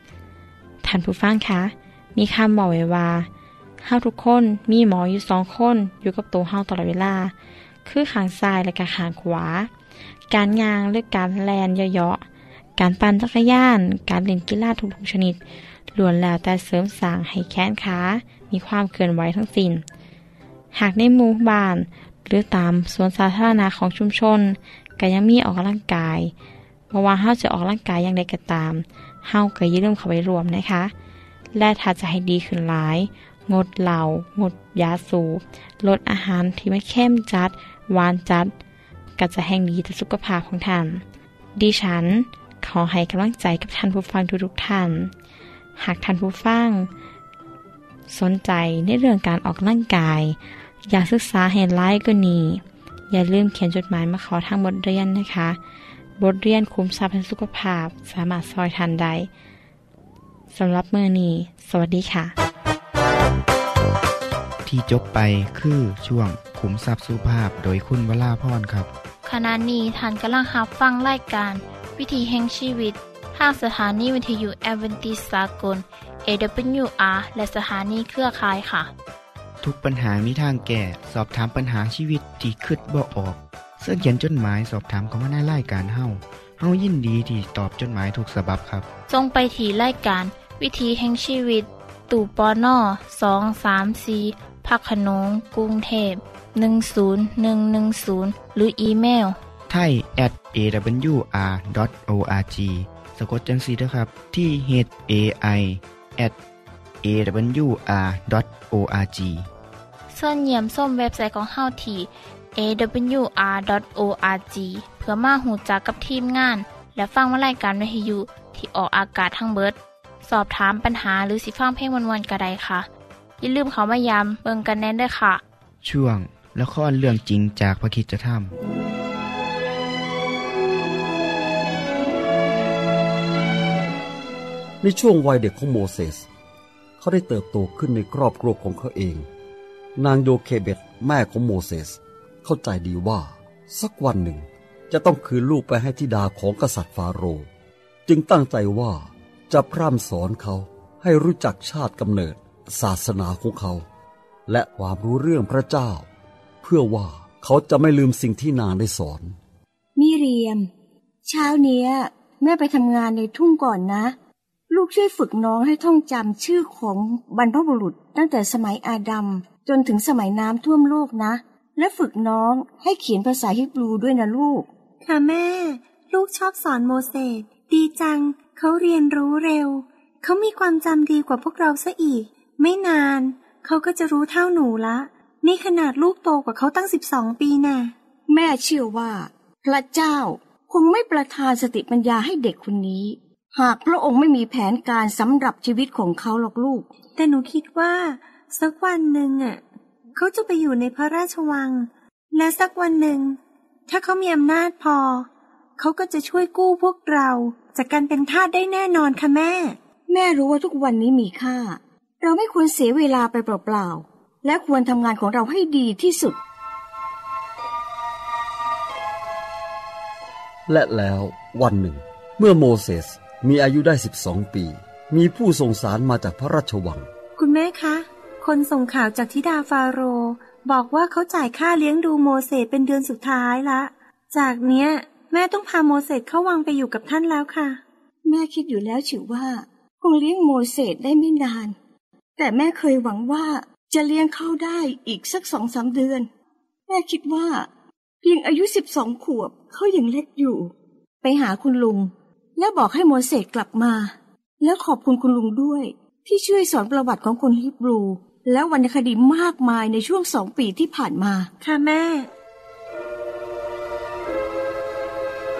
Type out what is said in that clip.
ำท่านผู้ฟังคะ มีคำบอกไว้ว่าเฮาทุกคนมีหมออยู่สองคนอยู่กับตัวเฮาตลอดเวลา คือขางซ้ายและก็ขางขวา การงางหรือการแลนเยาะๆการปั่นจักรยาน การเล่นกีฬาทุกๆชนิดล้วนแล้วแต่เสริมสร้างให้แขนขา มีความเคลื่อนไหวทั้งสิน้น หากในหมู่บ้าน หรือตามสวนสาธารณะของชุมชนก็ยังมีออกกำลังกายบ่ว่าเฮาจะออกกำลังกายอย่างใดก็ตามเฮาก็อย่าลืมเข้าไปรวมนะคะ และถ้าจะให้ดีขึ้นหลาย งดเหล้างดยาสูบลดอาหารที่ไม่เข้มจัดหวานจัดก็จะแห่งดีต่อสุขภาพของท่านดิฉัน ขอให้กำลังใจกับท่านผู้ฟังทุกๆท่าน หากท่านผู้ฟัง สนใจในเรื่องการออกกำลังกาย อยากศึกษาเห็นไลฟ์ก็นีอย่าลืมเขียนจดหมายมาขอทางบทเรียนนะคะ บทเรียนคุ้มทรัพย์แห่งสุขภาพ สามารถซอยทันได้สำหรับเมื่อนี้สวัสดีค่ะ ที่จบไปคือช่วงขุมทรัพย์สุภาพโดยคุณวราพรครับ ขณะนี้ท่านกำลังรับฟังรายการ วิธีแห่งชีวิตทางสถานีวิทยุแอเวนติสากล AWR และสถานีเครือข่ายค่ะ ทุกปัญหามีทางแก้สอบถามปัญหาชีวิตที่คิดบ่ออก เสื้อเขียนจดหมายสอบถามเขามาในรายการเฮาเฮายินดีที่ตอบจดหมายถูกสาบบครับ ทรงไปถีรายการ วิธีแห่งชีวิต ตู่ปอนอสองสามสีพักขนงกรุงเทพ10110 หรืออีเมลไทย at awr.org สะกดจังสีนะครับ ที่ h a i at awr.org ส่วนเยี่ยมส้มเว็บไซต์ของเฮาที่ awr.org เพื่อมาหูจักกับทีมงาน และฟังวารายการวิทยุที่ออกอากาศทั้งเบิด สอบถามปัญหาหรือสิฟังเพลงวนๆกระไดค่ะ อย่าลืมเขามายามเบิงกันแน่นด้วยค่ะ ช่วงละครเรื่องจริงจากพระคิดจะทำในช่วงวัยเด็กของโมเสสเขาได้เติบโตขึ้นในครอบครัวของเขาเอง นางโยเคเบตแม่ของโมเสส เข้าใจดีว่า สักวันหนึ่งจะต้องคืนลูกไปให้ธิดาของกษัตริย์ฟาโรห์จึงตั้งใจว่าจะพร่ำสอนเขาให้รู้จักชาติกำเนิด ศาสนาของเขา และความรู้เรื่องพระเจ้า เพื่อว่าเขาจะไม่ลืมสิ่งที่นางได้สอน มิเรียม เช้าเนี้ย แม่ไปทำงานในทุ่งก่อนนะ ลูกช่วยฝึกน้องให้ท่องจำชื่อของบรรพบุรุษตั้งแต่สมัยอาดัม จนถึงสมัยน้ำท่วมโลกนะ และฝึกน้องให้เขียนภาษาฮิบรูด้วยนะลูก ค่ะแม่ ลูกชอบสอนโมเสสดีจัง เขาเรียนรู้เร็ว เขามีความจำดีกว่าพวกเราซะอีก ไม่นาน เขาก็จะรู้เท่าหนูละ นี่ขนาดลูกโตกว่าเขาตั้งสิบสองปีแน่แม่เชื่อว่า พระเจ้าคงไม่ประทานสติปัญญาให้เด็กคนนี้ หากพระองค์ไม่มีแผนการสำหรับชีวิตของเขาหรอกลูก แต่หนูคิดว่า สักวันหนึ่งอะเขาจะไปอยู่ในพระราชวัง และสักวันหนึ่ง ถ้าเขามีอำนาจพอ เขาก็จะช่วยกู้พวกเรา จากการเป็นทาสได้แน่นอนค่ะแม่ แม่รู้ว่าทุกวันนี้มีค่า เราไม่ควรเสียเวลาไปเปล่าๆและควรทำงานของเราให้ดีที่สุด และแล้ววันหนึ่ง เมื่อโมเสสมีอายุได้ 12 ปี มีผู้ส่งสารมาจากพระราชวัง คุณแม่คะ คนส่งข่าวจากทิดาฟาโร บอกว่าเขาจ่ายค่าเลี้ยงดูโมเสสเป็นเดือนสุดท้ายละ จากเนี้ย แม่ต้องพาโมเสสเข้าวังไปอยู่กับท่านแล้วค่ะ แม่คิดอยู่แล้วฉิวว่า คงเลี้ยงโมเสสได้ไม่นาน แต่แม่เคยหวังว่าจะเลี้ยงเขาได้อีกสักสองสามเดือน แม่คิดว่า เพียงอายุสิบสองขวบเขายังเล็กอยู่ ไปหาคุณลุง และบอกให้โมเสสกลับมา แล้วขอบคุณคุณลุงด้วยที่ช่วยสอนประวัติของคนฮิบรู และวรรณคดีมากมายในช่วงสองปีที่ผ่านมา ค่ะแม่